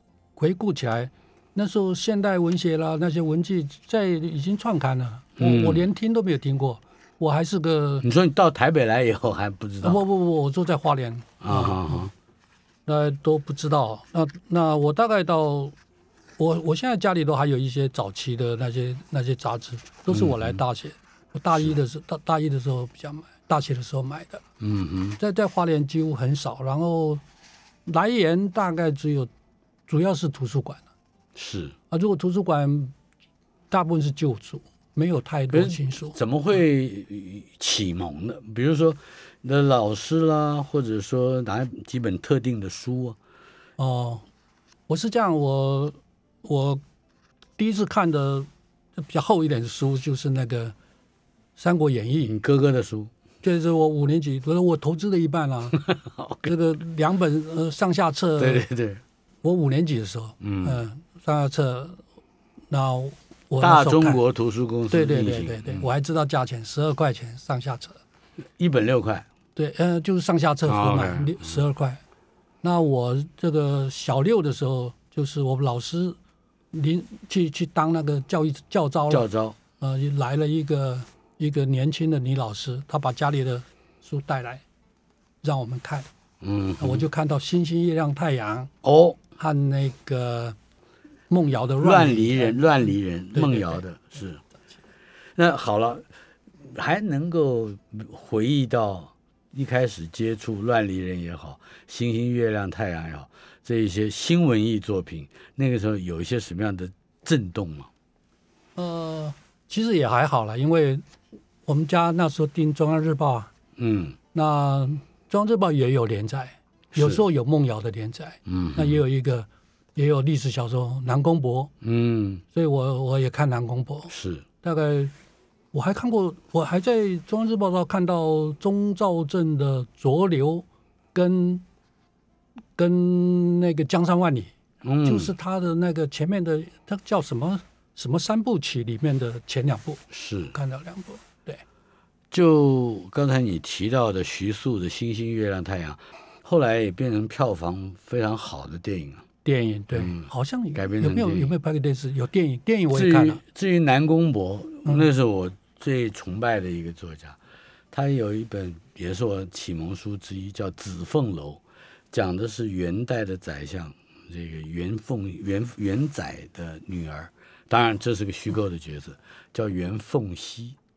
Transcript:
回顾起来，那时候现代文学啦那些文具在已经创刊了，我、嗯我连听都没有听过，我还是个、 你说你到台北来以后还不知道啊、不不不，我住在花莲，啊啊那都不知道。那那我大概到我我现在家里都还有一些早期的那些那些杂志，都是我来大嗯学，我大一的时大大一的时候比较买，大学的时候买的，嗯哼，在在花莲几乎很少，然后来源大概只有主要是图书馆是啊，如果图书馆大部分是旧书，没有太多新书。怎么会呃启蒙呢？比如说你的老师啦，或者说哪几本特定的书啊？哦，我是这样，我我第一次看的比较厚一点的书就是那个《三国演义》，你哥哥的书，就是我五年级，我我投资了一 半啦、这个两本呃上下册，对对对，我五年级的时候，嗯、上下册，那我那大时候中看，国图书嗯公司对对印对行对对，我还知道价钱，十二块钱上下册。一本六块，对，呃，就是上下册分哦嘛，OK，六十二块。那我这个小六的时候，就是我们老师临去去当那个教育教招教了，招呃，来了一个一个年轻的女老师，她把家里的书带来让我们看，嗯那我就看到《星星月亮太阳哦，》和那个梦瑶的《乱乱离离人，乱离人，对对梦瑶的是。那好了，还能够回忆到一开始接触乱离人也好，星星、月亮、太阳也好，这一些新文艺作品，那个时候有一些什么样的震动吗？呃，其实也还好啦，因为我们家那时候订《中央日报》啊，嗯那《中央日报》也有连载，是有时候有梦瑶的连载，嗯那也有一个也有历史小说《南宫博》，嗯，所以我我也看《南宫博》，是大概我还看过，我还在《中央日报》上看到钟兆镇的《浊流》跟跟那个《江山万里》，嗯就是他的那个前面的，他叫什么什么三部曲里面的前两部，是。看到两部，对，就刚才你提到的徐素的《星星、月亮、太阳》，后来也变成票房非常好的电影啊。电影对，嗯好像有改编有成没有电影有没有拍个电视？有电影，电影我至也看于了。嗯至于南宫博，那是我最崇拜的一个作家，他有一本也是我启蒙书之一，叫《紫凤楼》，讲的是元代的宰相这个元凤元元宰的女儿，当然这是个虚构的角色，叫元凤熙。